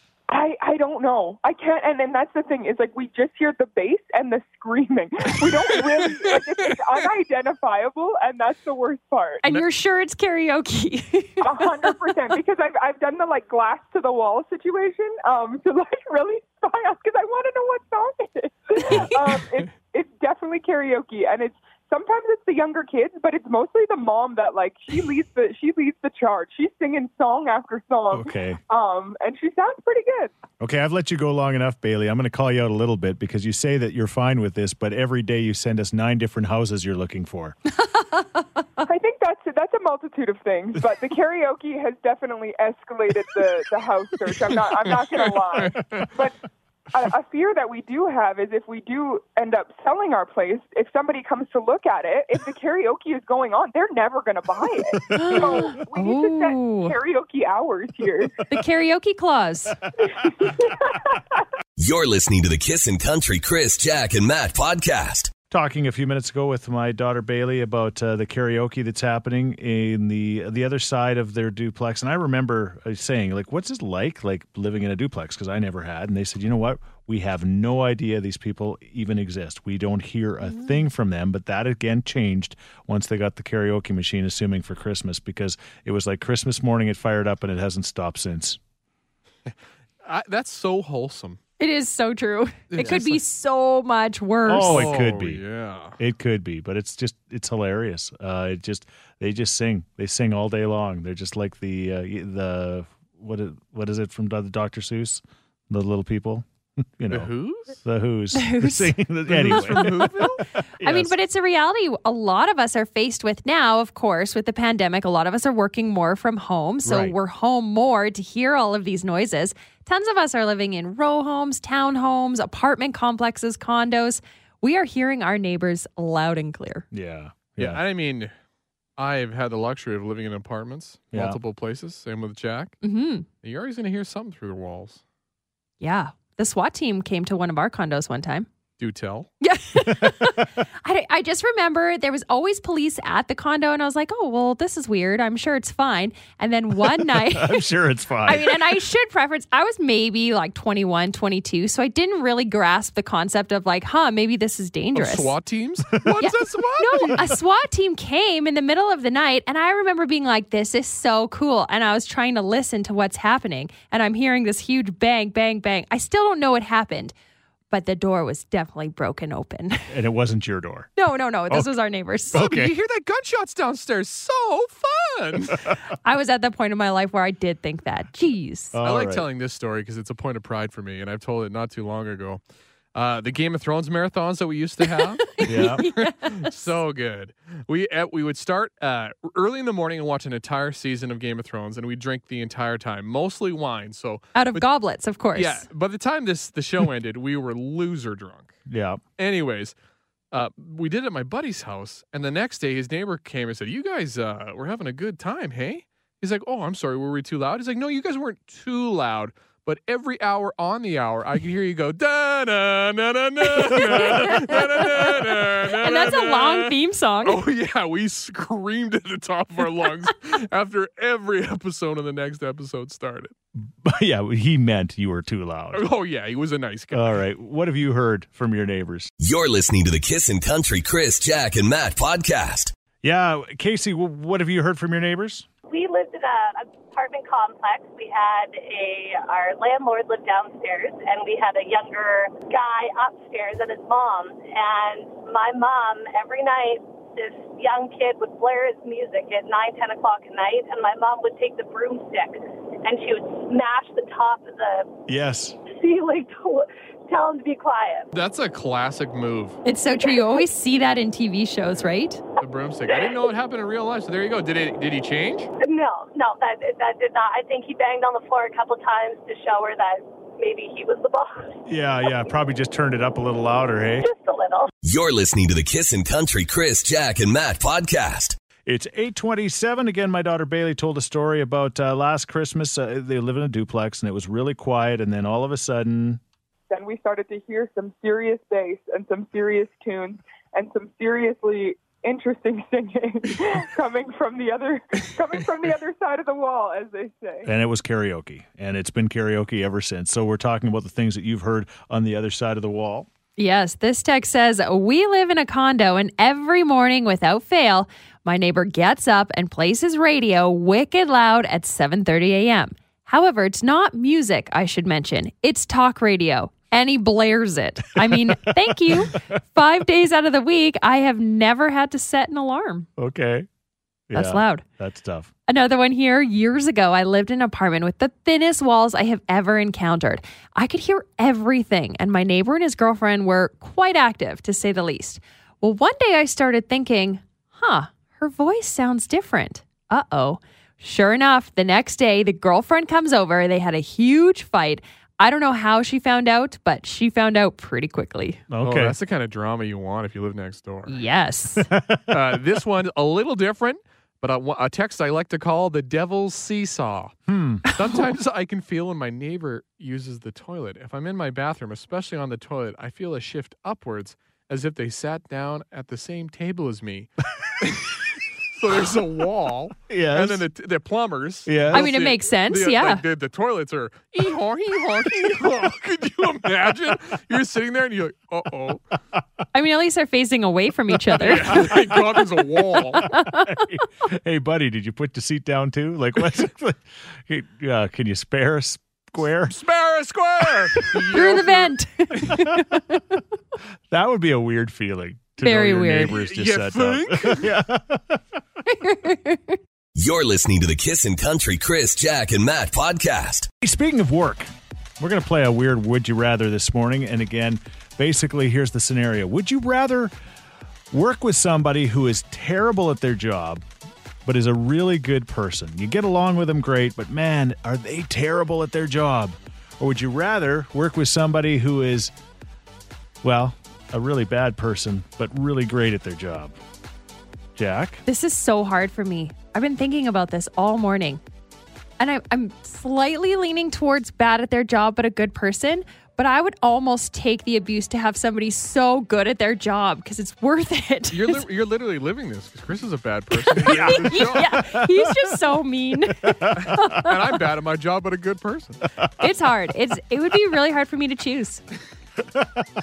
I, I don't know. I can't. And then that's the thing is like we just hear the bass and the screaming. We don't really like it's, it's unidentifiable, and that's the worst part. and you're sure it's karaoke. A hundred percent because I've I've done the like glass to the wall situation um to like really spy out because I want to know what song it is. um, it's it's definitely karaoke, and it's sometimes it's the younger kids, but it's mostly the mom that like she leads the she leads the charge. She's singing song after song. Okay. Um, and she sounds pretty good. Okay, I've let you go long enough, Bailey. I'm going to call you out a little bit because you say that you're fine with this, but every day you send us nine different houses you're looking for. I think that's that's a multitude of things, but the karaoke has definitely escalated the, the house search. I'm not I'm not gonna lie, but a, a fear that we do have is if we do end up selling our place, if somebody comes to look at it, if the karaoke is going on, they're never gonna buy it. So we need to set Ooh. karaoke hours here. the karaoke clause. You're listening to the Kissin' Country Chris, Jack, and Matt podcast. Talking a few minutes ago with my daughter Bailey about uh, the karaoke that's happening in the the other side of their duplex, and I remember uh, saying like, "What's it like like living in a duplex?" Because I never had, and they said, "You know what? We have no idea these people even exist. We don't hear a thing from them." But that again changed once they got the karaoke machine, assuming for Christmas, because it was like Christmas morning it fired up and it hasn't stopped since. I, that's so wholesome. It is so true. It could be so much worse. Oh, it could Oh, be. Yeah. It could be, but it's just it's hilarious. Uh, it just they just sing. They sing all day long. They're just like the uh, y- the what is, what is it from Do- Dr. Seuss? The little people, you know, The Who's? the Who's, Who's. singing. the- anyway, I mean, Yes. but it's a reality a lot of us are faced with now, of course, with the pandemic. A lot of us are working more from home. So Right. we're home more to hear all of these noises. Tons of us are living in row homes, townhomes, apartment complexes, condos. We are hearing our neighbors loud and clear. yeah, Yeah, yeah, I mean, I've had the luxury of living in apartments, Yeah. multiple places. Same with Jack. hmm You're always going to hear something through the walls. Yeah. The SWAT team came to one of our condos one time. Do tell. I, I just remember there was always police at the condo, and I was like, oh, well, this is weird. I'm sure it's fine. And then one night, I'm sure it's fine. I mean, and I should preference, I was maybe like 21, 22, so I didn't really grasp the concept of like, huh, maybe this is Of dangerous. SWAT teams? What's Yeah. a SWAT team? No, a SWAT team came in the middle of the night, and I remember being like, this is so cool. And I was trying to listen to what's happening, and I'm hearing this huge bang, bang, bang. I still don't know what happened, but the door was definitely broken open. and it wasn't your door. no, no, no. This was our neighbor's. Okay. You hear that gunshots downstairs. So fun. I was at that point in my life where I did think that. Jeez. I All like right. telling this story because it's a point of pride for me, and I've told it not too long ago. Uh, the Game of Thrones marathons that we used to have, Yeah, so good. We uh, we would start uh, early in the morning and watch an entire season of Game of Thrones, and we drink the entire time, mostly wine. So Out of goblets, of course. yeah, by the time this the show ended, we were loser drunk. yeah. Anyways, uh, we did it at my buddy's house, and the next day his neighbor came and said, "You guys uh, were having a good time, hey?" He's like, "Oh, I'm sorry, were we too loud?" He's like, "No, you guys weren't too loud, But every hour on the hour, I could hear you go da na na na na na na na na. And that's a long theme song. Oh yeah, we screamed at the top of our lungs after every episode and the next episode started. But yeah, he meant you were too loud. Oh yeah, he was a nice guy. All right. What have you heard from your neighbors? You're listening to the Kissin' Country Chris, Jack, and Matt podcast. Yeah, Casey, wh- what have you heard from your neighbors? we lived in an apartment complex. We had a our landlord lived downstairs, and we had a younger guy upstairs and his mom. And my mom every night, this young kid would blare his music at nine, ten o'clock at night, and my mom would take the broomstick and she would smash the top of the Yes. ceiling to tell him to be quiet. That's a classic move. It's so true. You always see that in TV shows, right? The broomstick. I didn't know it happened in real life. So there you go. Did it? Did he change? No, no, that that did not. I think he banged on the floor a couple times to show her that maybe he was the boss, Yeah, yeah. Probably just turned it up a little louder, hey? just a little. You're listening to the Kissin' Country Chris, Jack, and Matt podcast. It's 827. Again, my daughter Bailey told a story about uh, last Christmas. Uh, they live in a duplex and it was really quiet. And then all of a sudden, Then we started to hear some serious bass and some serious tunes and some seriously interesting singing coming from the other coming from the other side of the wall, as they say. and it was karaoke. And it's been karaoke ever since. So we're talking about the things that you've heard on the other side of the wall. Yes, this text says We live in a condo, and every morning without fail, my neighbor gets up and plays his radio wicked loud at 7:30 a.m. However, it's not music, I should mention. It's talk radio. And he blares it. I mean, thank you. Five days out of the week, I have never had to set an alarm. Okay. That's loud. That's tough. Another one here. Years ago, I lived in an apartment with the thinnest walls I have ever encountered. I could hear everything, and my neighbor and his girlfriend were quite active, to say the least. Well, one day I started thinking, huh, her voice sounds different. Uh oh. Sure enough, the next day, the girlfriend comes over. They had a huge fight. I don't know how she found out, but she found out pretty quickly. Okay. Oh, that's the kind of drama you want if you live next door. Yes. uh, this one's a little different, but a, a text I like to call the devil's seesaw. hmm. Sometimes I can feel when my neighbor uses the toilet. If I'm in my bathroom, especially on the toilet, I feel a shift upwards as if they sat down at the same table as me. so there's a wall. Yes. And then the, the plumbers. Yes. I mean, it The- makes sense, the- yeah. like, the, the toilets are ee-haw, ee-haw, ee-haw. Could you imagine? You're sitting there and you're like, uh oh. I mean, at least they're facing away from each other. Thank God there's a wall. hey, buddy, did you put your seat down too? Like, what? Hey, uh, can you spare a square? Spare a square. Through the vent. That would be a weird feeling. To Very know your weird. Neighbors just You sat down. think? yeah. You're listening to the Kissin' Country Chris, Jack, and Matt podcast. Hey, Speaking of work, we're going to play a weird would you rather this morning. And again, basically, here's the scenario Would you rather work with somebody who is terrible at their job, but is a really good person? You get along with them great, but man, are they terrible at their job? Or would you rather work with somebody who is, well, a really bad person, but really great at their job? Jack? This is so hard for me. I've been thinking about this all morning. And I, I'm slightly leaning towards bad at their job, but a good person. But I would almost take the abuse to have somebody so good at their job because it's worth it. You're li- you're literally living this because Chris is a bad person. yeah. yeah, he's just so mean. and I'm bad at my job, but a good person. It's hard. It's it would be really hard for me to choose.